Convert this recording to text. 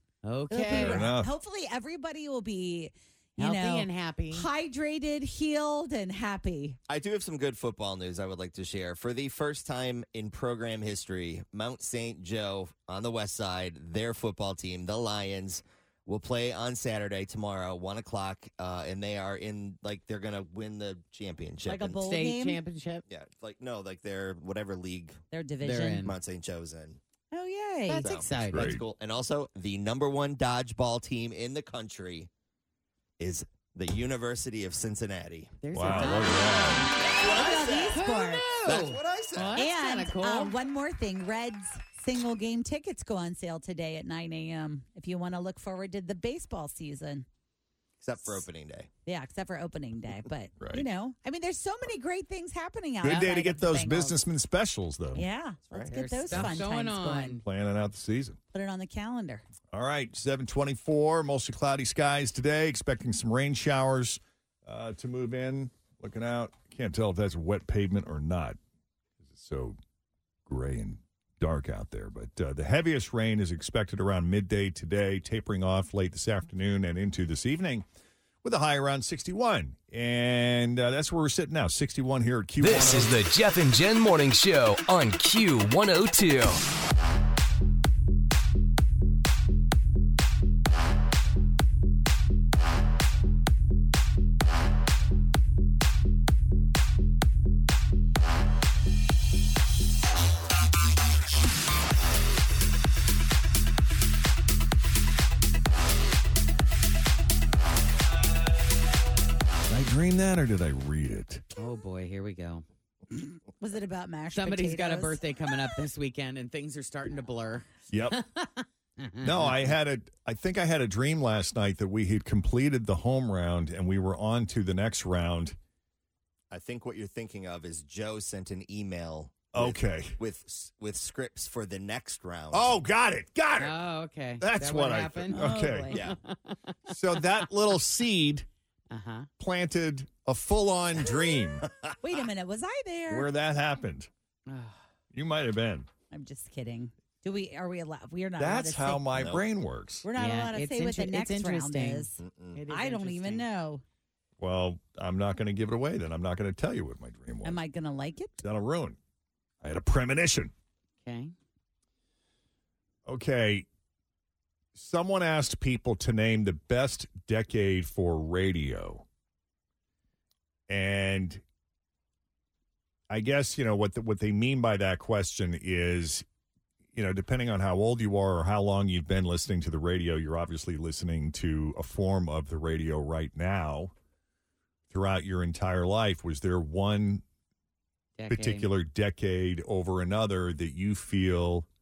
It'll okay, be- Hopefully, everybody will be you Healthy know and happy. hydrated, healed, and happy. I do have some good football news I would like to share. For the first time in program history, Mount St. Joe on the west side, their football team, the Lions, will play on Saturday tomorrow, one o'clock, uh, and they are in like they're gonna win the championship, Like a And- bowl state game? championship. Yeah, like no, like their whatever league Their division. in. Mount St. Joe's in. Oh yay! That's So, exciting. That's Great. cool. And also, the number one dodgeball team in the country is the University of Cincinnati. There's Wow, look at Who knew? That's what I said. that's and kinda cool. uh, one more thing, Reds single game tickets go on sale today at 9 a.m. If you want to look forward to the baseball season. Except for opening day. Yeah, except for opening day. But Right. you know, I mean, there's so many great things happening out. Good day outside to of get the those Bengals. businessman specials though. Yeah, let's get those fun times going. Planning out the season. Put it on the calendar. All right, 724, mostly cloudy skies today. Expecting some rain showers uh, to move in. Looking out, can't tell if that's wet pavement or not 'cause it's so gray and dark out there. But uh, the heaviest rain is expected around midday today, tapering off late this afternoon and into this evening with a high around 61. And uh, that's where we're sitting now 61 here at Q1. This is the Jeff and Jen Morning Show on Q102. Did I dream that or did I read it? Oh boy, here we go. Was it about mashed Somebody's got a potatoes? birthday coming up this weekend, and things are starting to blur. Yep. no, I had a. I think I had a dream last night that we had completed the home round and we were on to the next round. I think what you're thinking of is Joe sent an email. Okay. With with, s- with scripts for the next round. Oh, got it, got it. Oh, okay. That's That what would I. happen? Oh, okay. yeah. So that little seed Uh-huh. planted a full-on dream Wait a minute, was I there? where that happened. Ah. You might have been. I'm just kidding. Do we? Are we allowed? We are not. allowed That's to how say- my brain works. We're not Yeah, allowed to it's say what the inter- next it's round interesting. is. It is I don't even interesting. know. Well, I'm not going to give it away. Then I'm not going to tell you what my dream was. Am I gonna like it? That'll ruin. I had a premonition. Okay. Okay. Someone asked people to name the best decade for radio. And I guess, you know, what the, what they mean by that question is, you know, depending on how old you are or how long you've been listening to the radio, you're obviously listening to a form of the radio right now throughout your entire life. Was there one Decade. particular decade over another that you feel